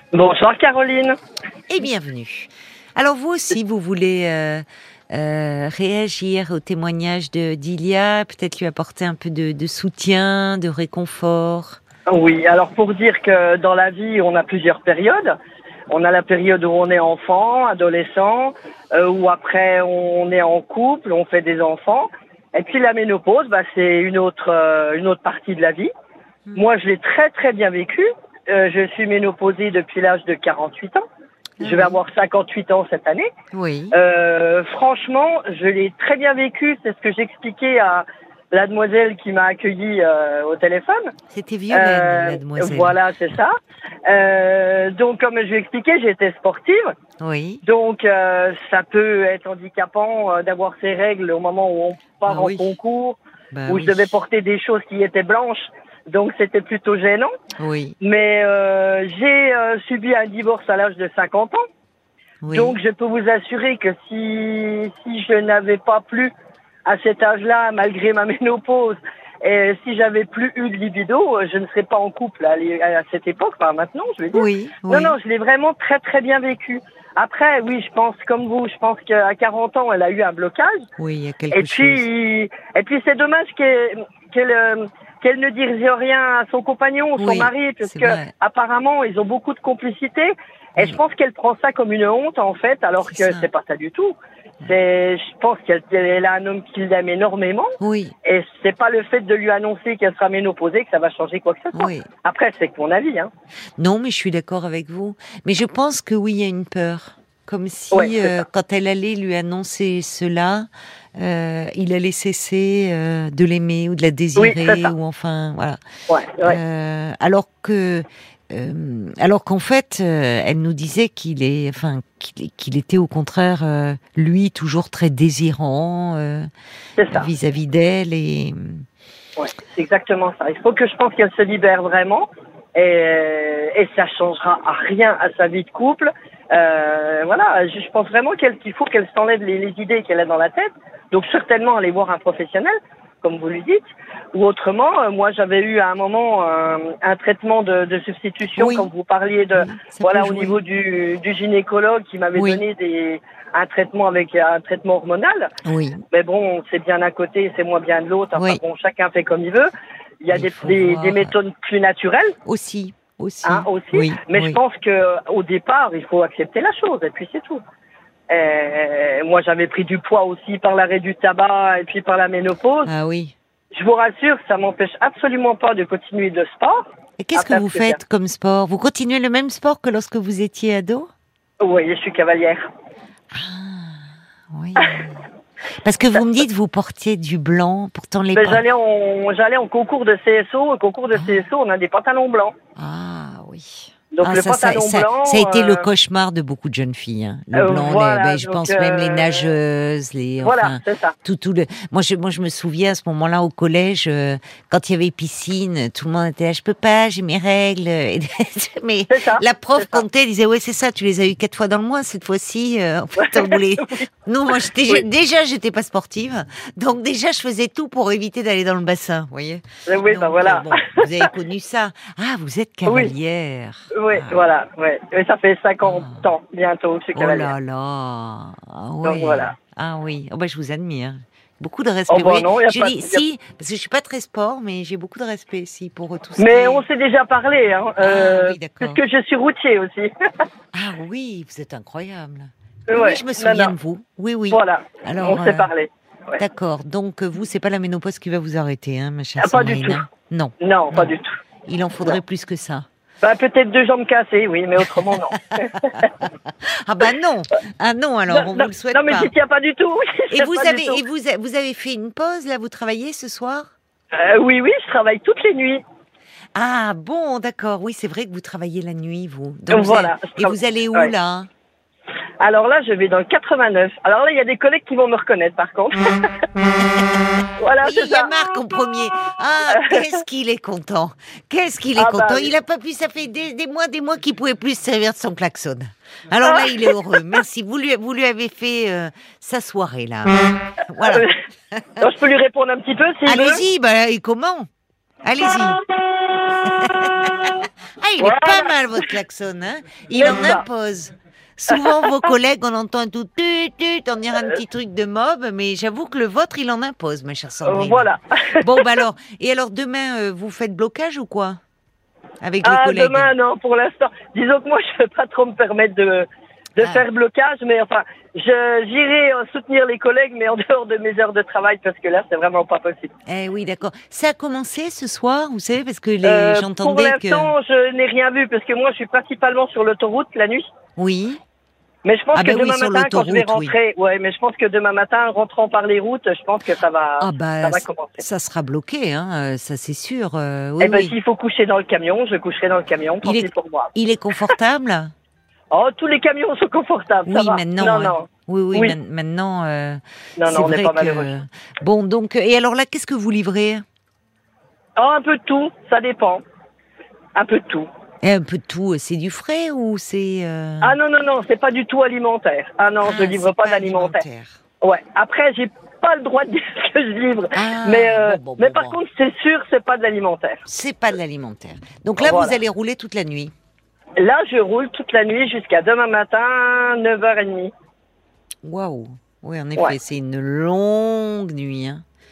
Bonsoir Caroline. et bienvenue. Alors vous aussi, vous voulez euh, euh, réagir au témoignage de d'Ilia, peut-être lui apporter un peu de, de soutien, de réconfort. Oui, alors pour dire que dans la vie, on a plusieurs périodes. On a la période où on est enfant, adolescent, euh, où après on est en couple, on fait des enfants. Et puis la ménopause, bah, c'est une autre euh, une autre partie de la vie. Hmm. Moi, je l'ai très très bien vécu. Euh, je suis ménopausée depuis l'âge de 48 ans. Je vais avoir 58 ans cette année. Oui. Euh, franchement, je l'ai très bien vécu. C'est ce que j'expliquais à la demoiselle qui m'a accueilli euh, au téléphone. C'était Violaine, Euh, la demoiselle. Voilà, c'est ça. Euh, donc, comme je l'ai expliqué, j'étais sportive. Oui. Donc, euh, ça peut être handicapant euh, d'avoir ces règles au moment où on part Ah en oui. concours, Bah où oui. je devais porter des choses qui étaient blanches. Donc, c'était plutôt gênant. Oui. Mais euh, j'ai euh, subi un divorce à l'âge de 50 ans. Oui. Donc, je peux vous assurer que si, si je n'avais pas plu à cet âge-là, malgré ma ménopause, et si j'avais plus eu de libido, euh, je ne serais pas en couple à, l'é- à cette époque, enfin maintenant, je veux dire. oui. Non, oui. non, je l'ai vraiment très, très bien vécu. Après, oui, je pense comme vous, je pense qu'à 40 ans, elle a eu un blocage. Oui, il y a quelque Et chose. puis, et puis c'est dommage qu'elle qu'elle, euh, qu'elle ne dise rien à son compagnon ou son Oui, mari, parce c'est que vrai. apparemment ils ont beaucoup de complicité. Et Oui. je pense qu'elle prend ça comme une honte en fait, alors C'est que ça. c'est pas ça du tout. C'est, je pense qu'elle elle a un homme qui l'aime énormément, Oui, et c'est pas le fait de lui annoncer qu'elle sera ménopausée que ça va changer quoi que ce soit. oui. Après, c'est que mon avis, hein. Non, mais je suis d'accord avec vous. Mais je pense que oui, il y a une peur. Comme si, Mhm. Ouais, c'est euh, ça. quand elle allait lui annoncer cela, euh, il allait cesser euh, de l'aimer ou de la désirer ça. ou enfin voilà. Ouais, ouais. Euh, alors que, euh, alors qu'en fait, euh, elle nous disait qu'il est, enfin, qu'il qu'il était au contraire euh, lui toujours très désirant euh, c'est ça. vis-à-vis d'elle et Ouais, c'est exactement ça. Il faut que je pense qu'elle se libère vraiment et, et ça changera à rien à sa vie de couple. Euh, voilà, je, je pense vraiment qu'elle- qu'il faut qu'elle s'enlève les, les idées qu'elle a dans la tête. Donc certainement aller voir un professionnel, comme vous le dites, ou autrement, euh, moi j'avais eu à un moment un, un traitement de, de substitution Oui. quand vous parliez de, Oui, ça voilà, peut au jouer. niveau du, du gynécologue qui m'avait Oui. donné des, un traitement avec un traitement hormonal. Oui, Mais Ben bon, c'est bien d'un côté, c'est moins bien de l'autre. Enfin Oui. bon, chacun fait comme il veut. Il y a Il des, faut des- voir. des méthodes plus naturelles aussi, aussi. hein, aussi. Oui, Mais oui. je pense que au départ, il faut accepter la chose et puis c'est tout. Euh, moi, j'avais pris du poids aussi par l'arrêt du tabac et puis par la ménopause. Ah oui. Je vous rassure, ça m'empêche absolument pas de continuer de sport. Et qu'est-ce que Après, vous c'est Ah, bien. faites comme sport Vous continuez le même sport que lorsque vous étiez ado Ah, Vous voyez, je suis cavalière. Oui. Parce que vous me dites, vous portiez du blanc, pourtant les Mais pan- j'allais en, j'allais en concours de CSO. Au concours de CSO, on a des pantalons blancs. Ah oui. Donc Ah, le ça, ça, pantalon ça- blanc. ça a été le euh, cauchemar de beaucoup de jeunes filles. hein. Le euh, blanc, les- voilà, ben, je donc, pense même les euh, nageuses, les Voilà, enfin, c'est ça. tout, tout le. Moi, je, moi, je me souviens à ce moment-là au collège, euh, quand il y avait piscine, tout le monde était là, je peux pas, j'ai mes règles. Et- Mais C'est ça. la prof Ah, c'est ça. comptait, disait ouais c'est ça, tu les as eu quatre fois dans le mois cette fois-ci. euh, en fait, on voulait. Non, moi j'étais Oui. déjà j'étais pas sportive, donc déjà je faisais tout pour éviter d'aller dans le bassin, vous voyez. Eh Oui, Donc, ben voilà. euh, bon, vous avez connu ça. Ah, vous êtes cavalière. Oui, Ah. voilà. Ouais. Et ça fait 50 ans bientôt que je suis Oh là cavalière. là. Ah oui. Donc, voilà. Ah oui. Oh, bah, je vous admire. Beaucoup de respect. Oh, bah, Oui, non, y a je pas- dis- y a- si, parce que je suis pas très sport, mais j'ai beaucoup de respect si pour tout ça. Mais on s'est déjà parlé, hein, Ah, euh, oui, d'accord. puisque je suis routier aussi. Ah oui, vous êtes incroyable. Ouais, Oui, je me non, souviens non. de vous. Oui, oui. Voilà, Alors, on s'est euh, parlé. ouais. D'accord. Donc euh, vous, c'est pas la ménopause qui va vous arrêter, hein, ma chère Ah, pas du Sandrine, tout. hein. Non, Non, pas non. du tout. il en faudrait plus que ça. Bah, Peut-être deux jambes cassées, oui, mais autrement, non. Ah bah non, ah non alors on non, vous le souhaite non, mais pas. j'y tiens pas du tout. j'y Et tiens vous pas du avez tout. et vous a- vous avez fait une pause là, vous travaillez ce soir Euh, oui, oui, je travaille toutes les nuits. Ah bon, d'accord. Oui, c'est vrai que vous travaillez la nuit, vous. Donc, vous voilà, allez- je et travaille- vous allez où ouais. là Alors là, je vais dans le 89. Alors là, il y a des collègues qui vont me reconnaître, par contre. voilà, Oui, Ah, c'est il y a ça. Marc en premier. Ah, qu'est-ce qu'il est content. Qu'est-ce qu'il est Ah bah content. oui. Il a pas pu, ça fait des, des mois, des mois qu'il pouvait plus se servir de son klaxon. Alors là, il est heureux. Merci. Vous lui, vous lui avez fait euh, sa soirée là. Voilà. Euh, non, je peux lui répondre un petit peu, si Allez-y, bah, et comment Allez-y. Ah, il Voilà. est pas mal votre klaxon, hein Il C'est en ça. impose. Souvent, vos collègues, on entend un tout tut tut, on dirait un petit truc de mob, mais j'avoue que le vôtre, il en impose, ma chère Euh, Sandrine. voilà. Bon, bah alors, et alors demain, euh, vous faites blocage ou quoi Avec les Ah, collègues demain, non, pour l'instant. Disons que moi, je ne vais pas trop me permettre de, de Ah. faire blocage, mais enfin, je- j'irai euh, soutenir les collègues, mais en dehors de mes heures de travail, parce que là, c'est vraiment pas possible. Eh oui, d'accord. Ça a commencé ce soir, vous savez, parce que les... Euh, pour j'entendais que... l'instant, je n'ai rien vu, parce que moi, je suis principalement sur l'autoroute la nuit. Oui, Mais je pense Ah que ben oui, demain sur matin, quand je vais l'autoroute, oui. rentrer, ouais, mais je pense que demain matin, en rentrant par les routes, je pense que ça va, ah ça bah, va ça, commencer. sera bloqué, hein, euh, ça c'est sûr. euh, oui, Eh ben, oui. s'il faut coucher dans le camion, je coucherai dans le camion, tant Il est- pis pour moi. Il est confortable Oh, tous les camions sont confortables, ça Oui, va. maintenant, hein. non, ouais. non, Oui, oui, Oui. man- maintenant... euh, non, C'est non, on n'est vrai pas que- malheureux. Bon, donc, euh, et alors là, qu'est-ce que vous livrez Oh, un peu de tout, ça dépend. Un peu de tout. Eh, Un peu de tout, euh, c'est du frais ou c'est... euh, Ah non, non, non, c'est pas du tout alimentaire. Ah non, je ah, livre c'est pas d'alimentaire. alimentaire. Ouais. Après, j'ai pas le droit de dire ce que je livre. Ah, mais euh, bon, bon, mais bon, par bon. contre, c'est sûr, c'est pas de l'alimentaire. C'est pas de l'alimentaire. Donc là, Voilà. vous allez rouler toute la nuit. Là, je roule toute la nuit jusqu'à demain matin, 9h30. Waouh Oui, en effet, Ouais. c'est une longue nuit. hein.